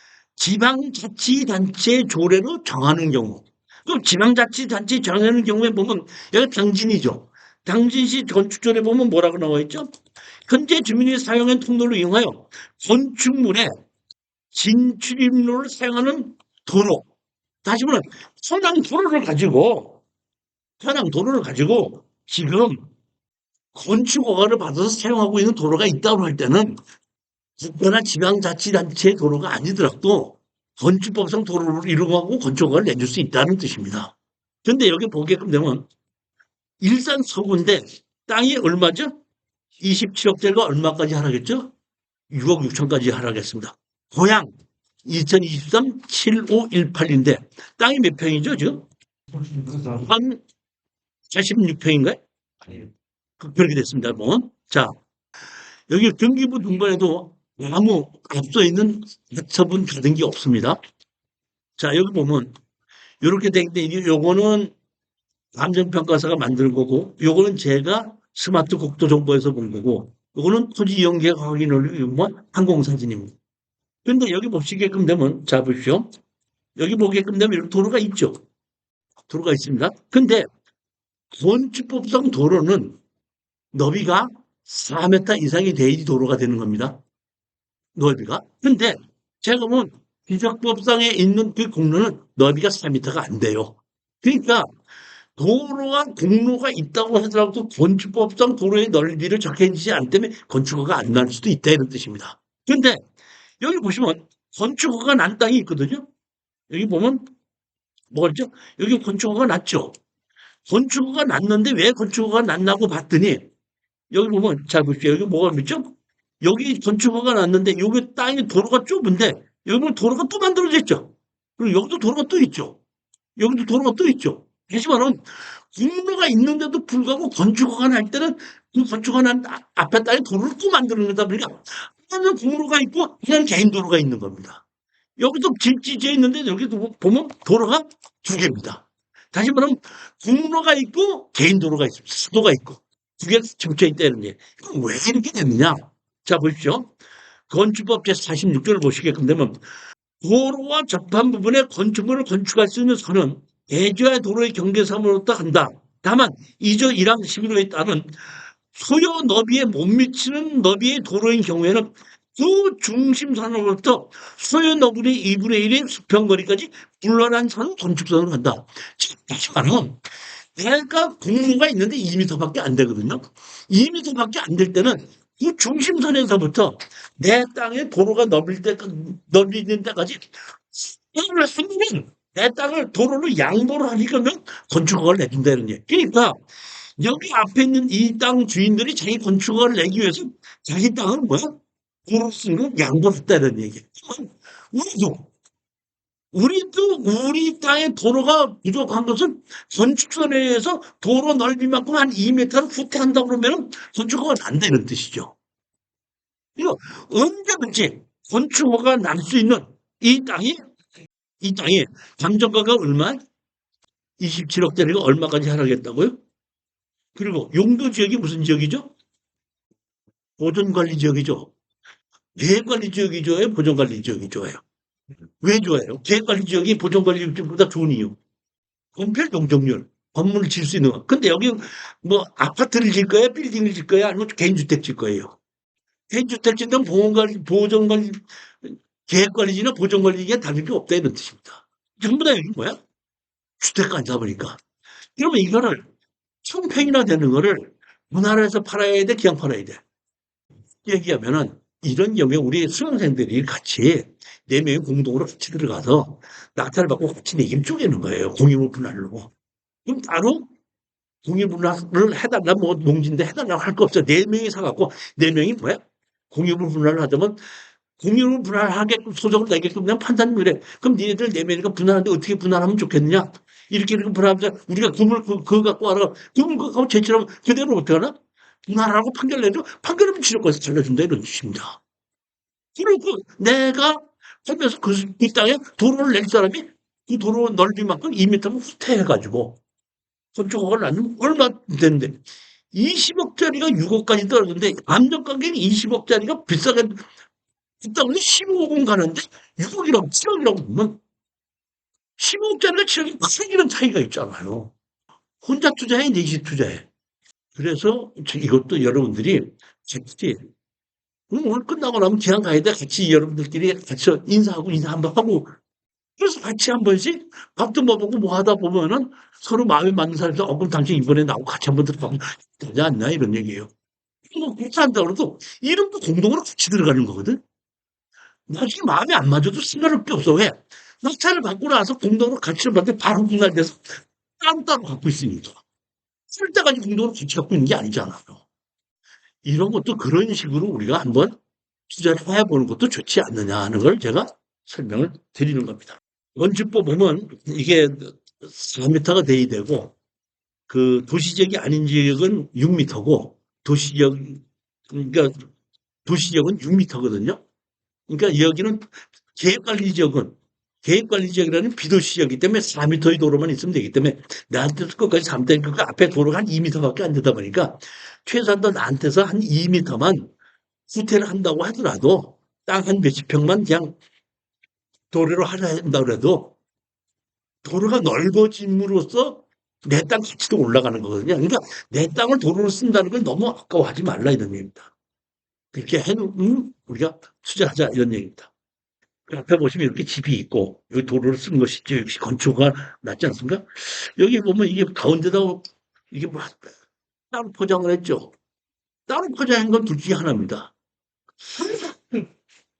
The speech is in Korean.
지방자치단체 조례로 정하는 경우. 그럼 지방자치단체 정하는 경우에 보면 여기 당진이죠. 당진시 건축조례 보면 뭐라고 나와 있죠? 현재 주민이 사용한 통로를 이용하여 건축물에 진출입로를 사용하는 도로. 다시 말하면 현황 도로를 가지고 현황 도로를 가지고 지금 건축 허가를 받아서 사용하고 있는 도로가 있다고 할 때는 국가나 지방자치단체의 도로가 아니더라도 건축법상 도로를 이루고 건축 허가를 내줄 수 있다는 뜻입니다. 그런데 여기 보게끔 되면 일산 서구인데 땅이 얼마죠? 27억짜리가 얼마까지 하락했죠? 6억 6천까지 하락했습니다. 고향 2023 7518인데 땅이 몇 평이죠 지금? 한 86평인가요? 그- 그렇게 됐습니다. 뭐. 자, 여기 경기부 등반에도 아무 앞서 있는 처분 받은 게 없습니다. 자, 여기 보면 이렇게 이게 요거는 감정평가사가 만든 거고 요거는 제가 스마트 국토정보에서 본 거고 요거는 토지 이용계획 확인을 위한 항공사진입니다. 근데 여기 보시게끔 되면 자 보십시오. 여기 보게끔 되면 이렇게 도로가 있죠. 도로가 있습니다. 근데 건축법상 도로는 너비가 4m 이상이 돼야지 도로가 되는 겁니다. 넓이가. 근데 보면 비적법상에 있는 그 공로는 너비가 4m가 안 돼요. 그러니까 도로와 공로가 있다고 하더라도 건축법상 도로의 넓이를 적혀지지 않기 때문에 건축허가 안 날 수도 있다 이런 뜻입니다. 근데 여기 보시면 건축허가 난 땅이 있거든요. 여기 보면 뭐죠? 여기 건축허가 났죠. 건축허가 났는데 왜 건축허가 났나고 봤더니 여기 보면 잘 보십시오. 여기 뭐가 있죠? 여기 건축허가 났는데 여기 땅이 도로가 좁은데 여기 도로가 또 만들어졌죠. 그리고 여기도 도로가 또 있죠. 여기도 도로가 또 있죠. 다시 말하면 공로가 있는데도 불구하고 건축허가 날 때는 그 건축허가 난 아- 앞에 땅에 도로를 또 만드는 거다 보니까 하나는 공로가 있고 하나는 개인 도로가 있는 겁니다. 여기도 길지지에 있는데 여기도 보면 도로가 두 개입니다. 다시 말하면 공로가 있고 개인 도로가 있습니다. 수도가 있고 두 개가 겹쳐 있다는 게 왜 이렇게 됐느냐? 자 보십시오. 건축법 제46조를 보시게끔 되면 도로와 접한 부분에 건축물을 건축할 수 있는 선은 대지와 도로의 경계선으로부터 한다. 다만 2조 1항 11호에 따른 소요 너비에 못 미치는 너비의 도로인 경우에는 그 중심선으로부터 소요 너비의 2분의 1의 수평거리까지 불러난 선은 건축선으로 간다. 즉, 다시 말하면 내가 공로가 있는데 2m밖에 안 되거든요. 2m밖에 안 될 때는 이 중심선에서부터 내 땅의 도로가 넓을 때, 넓리는 데까지 이걸 하면 내 땅을 도로로 양보를 하니까는 건축허가를 내준다는 얘기. 그러니까 여기 앞에 있는 이 땅 주인들이 자기 건축허가를 내기 위해서 자기 땅을 뭐야? 도로 쓰는 걸 양보했다는 얘기예요. 우리도 우리도 우리 땅에 도로가 부족한 것은 건축선에 의해서 도로 넓이만큼 한 2m를 후퇴한다 그러면 건축허가 안 되는 뜻이죠. 이거 언제든지 건축허가 날 수 있는 이 땅이 이 땅이 감정가가 얼마? 27억짜리가 얼마까지 하락했다고요? 그리고 용도 지역이 무슨 지역이죠? 보존관리 지역이죠. 계획관리 지역이 좋아요? 보존관리 지역이 좋아요? 왜 좋아요? 계획관리 지역이 보존관리 지역보다 좋은 이유. 건폐 용적률, 건물을 질 수 있는 거. 근데 여기 뭐 아파트를 질 거야? 빌딩을 질 거야? 아니면 개인주택 질 거예요? 개인주택 짓는 보건관리, 보존관리, 계획관리지나 보존관리가 다를 게 없다 이런 뜻입니다. 전부 다 여기 뭐야? 주택가 앉아 보니까. 그러면 이거를 청평이나 되는 거를 문화라에서 팔아야 돼, 그냥 팔아야 돼. 얘기하면은 이런 경우에 우리 수강생들이 같이 네 명이 공동으로 같이 들어가서 낙찰을 받고 같이 내기를 쪼개는 거예요. 공유물 분할로. 그럼 따로 공유분할을 해달라, 뭐 농지인데 해달라고 할 거 없어. 네 명이 사갖고 네 명이 뭐야? 공유물 분할을 하자면 공유물 분할하게끔 소정을 내게끔 그냥 판단을 해. 그럼 니네들 네 명이니까 분할하는데 어떻게 분할하면 좋겠느냐? 이렇게 이렇게 분할하면 우리가 금을 그, 그거 갖고 와라. 금을 그거 갖고 제출하면 그대로 어떻게 하나? 분할하고 판결 내도 판결하면 지력권에서 잘라준다 이런 뜻입니다. 그리고 내가 살면서 그, 그 땅에 도로를 낼 사람이 그 도로 넓이만큼 2m면 후퇴해가지고 건축허가를 놔주면 얼마 되는데 20억짜리가 6억까지 떨어졌는데 감정가격이 20억짜리가 비싸게 그 땅은 15억은 가는데 6억이라고 7억이라고 보면 15억짜리가 7억이 크기는 차이가 있잖아요. 혼자 투자해, 넷이 투자해. 그래서 이것도 여러분들이 같이 오늘 끝나고 나면 기한 가야 돼. 같이 여러분들끼리 같이 인사하고 인사 한번 하고 그래서 같이 한 번씩 밥도 먹고 뭐 하다 보면은 서로 마음에 맞는 사람에서 어, 그럼 당신 이번에 나하고 같이 한번 들어가면 되지 않나 이런 얘기예요. 뭐 그렇게 한다 그래도 이름도 공동으로 같이 들어가는 거거든. 나중에 마음에 안 맞아도 생각할 게 없어. 왜? 낙찰을 받고 나서 공동으로 가치를 받는데 바로 분할돼서 따로따로 갖고 있으니까. 쓸 때까지 공동으로 같이 갖고 있는 게 아니잖아요. 이런 것도 그런 식으로 우리가 한번 투자를 해보는 것도 좋지 않느냐 하는 걸 제가 설명을 드리는 겁니다. 원주법 보면 이게 4m가 돼야 되고 그 도시 지역이 아닌 지역은 6m고 도시 지역 그러니까 도시 지역은 6m거든요. 그러니까 여기는 계획관리 지역은 계획관리 지역이라는 비도시 지역이기 때문에 4m의 도로만 있으면 되기 때문에 나한테서 끝까지 3m, 그 앞에 도로가 한 2m밖에 안 되다 보니까 최소한도 나한테서 한 2m만 후퇴를 한다고 하더라도 땅 한 몇십 평만 그냥 도로로 하려 한다 그래도 도로가 넓어짐으로써 내 땅 가치도 올라가는 거거든요. 그러니까 내 땅을 도로로 쓴다는 걸 너무 아까워하지 말라 이런 얘기입니다. 그렇게 해놓으면 우리가 투자하자 이런 얘기입니다. 그 앞에 보시면 이렇게 집이 있고 여기 도로를 쓴 것이죠. 역시 건축가 낫지 않습니까? 여기 보면 이게 가운데다 이게 뭐 따로 포장을 했죠. 따로 포장한 건 둘 중에 하나입니다.